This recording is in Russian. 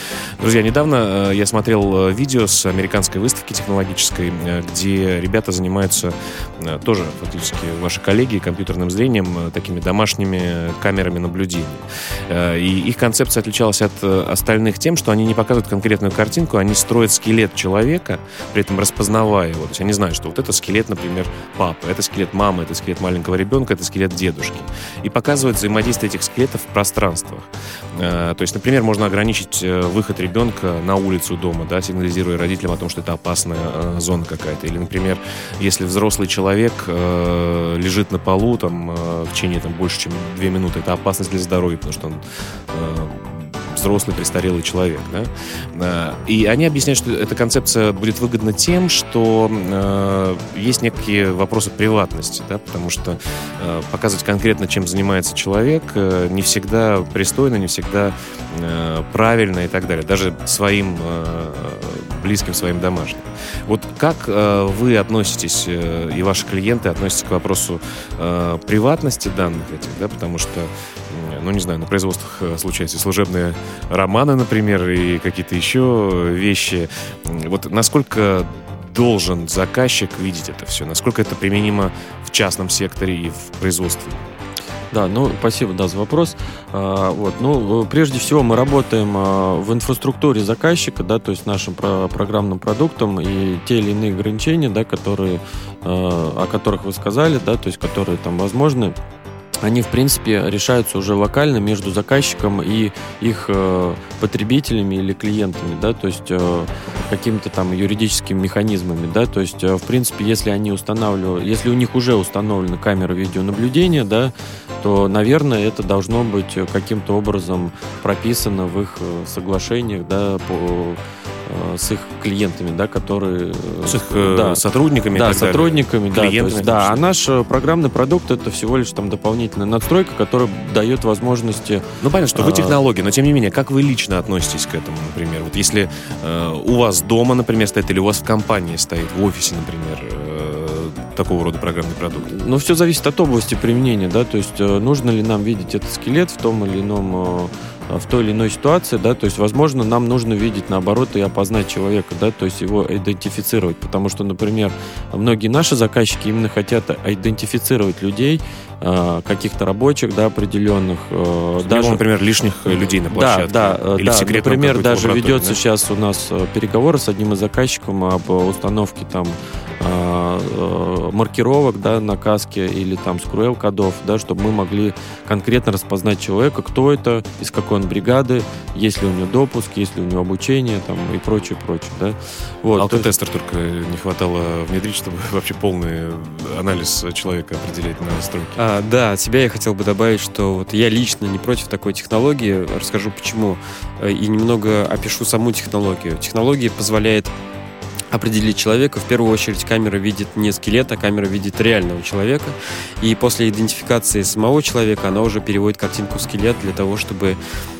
Друзья, недавно э, я смотрел э, видео с американской выставки технологической, э, где ребята занимаются тоже фактически ваши коллеги компьютерным зрением, такими домашними камерами наблюдения. И их концепция отличалась от остальных тем, что они не показывают конкретную картинку, они строят скелет человека, при этом распознавая его. То есть они они знают, что вот это скелет, например, папы, это скелет мамы, это скелет маленького ребенка, это скелет дедушки. И показывают взаимодействие этих скелетов в пространствах. Э, то есть, например, можно ограничить э, выход ребенка на улицу дома, да, сигнализируя родителям о том, что это опасная э, зона какая-то. Или, например, если взрослый человек лежит на полу там, в течение там, больше, чем две минуты, это опасность для здоровья, потому что он взрослый престарелый человек. Да? И они объясняют, что эта концепция будет выгодна тем, что э, есть некие вопросы приватности, да, потому что э, показывать конкретно, чем занимается человек, э, не всегда пристойно, не всегда э, правильно и так далее, даже своим э, близким, своим домашним. Вот как э, вы относитесь э, и ваши клиенты относятся к вопросу э, приватности данных этих, да, потому что, ну, не знаю, на производствах э, случаются служебные романы, например, и какие-то еще вещи. Вот насколько должен заказчик видеть это все? Насколько это применимо в частном секторе и в производстве? Да, ну, спасибо, да, за вопрос. А, вот, ну, прежде всего мы работаем а, в инфраструктуре заказчика, да, то есть нашим про программным продуктом и те или иные ограничения, да, которые, а, о которых вы сказали, да, то есть которые там возможны, они, в принципе, решаются уже локально между заказчиком и их э, потребителями или клиентами, да, то есть э, какими-то там юридическими механизмами, да, то есть, э, в принципе, если они устанавливают, если у них уже установлена камера видеонаблюдения, да, то, наверное, это должно быть каким-то образом прописано в их э, соглашениях, да, по с их клиентами, да, которые... Э, с их э, да, сотрудниками. Да, сотрудниками, да. Есть, да, а наш программный продукт это всего лишь там дополнительная надстройка, которая дает возможности... Ну, понятно, что вы технологии, но тем не менее, как вы лично относитесь к этому, например? Вот если э, у вас дома, например, стоит, или у вас в компании стоит, в офисе, например, э, такого рода программный продукт? Ну, все зависит от области применения, да, то есть э, нужно ли нам видеть этот скелет в том или ином Э, в той или иной ситуации, да, то есть, возможно, нам нужно видеть наоборот и опознать человека, да, то есть его идентифицировать, потому что, например, многие наши заказчики именно хотят идентифицировать людей, каких-то рабочих, да, определенных. Э, даже, например, лишних людей на площадке. Да, да, или да. Например, даже ведется да? сейчас у нас переговоры с одним из заказчиков об установке там маркировок, да, на каске или там скруэл кодов, да, чтобы мы могли конкретно распознать человека, кто это, из какой он бригады, есть ли у него допуск, есть ли у него обучение там, и прочее, прочее. Да? Вот, Алкотестер есть... только не хватало внедрить, чтобы вообще полный анализ человека определять на стройке. А, да, от себя я хотел бы добавить, что вот я лично не против такой технологии. Расскажу почему. Э, и немного опишу саму технологию. Технология позволяет определить человека. В первую очередь камера видит не скелет, а камера видит реального человека. И после идентификации самого человека она уже переводит картинку в скелет для того, чтобы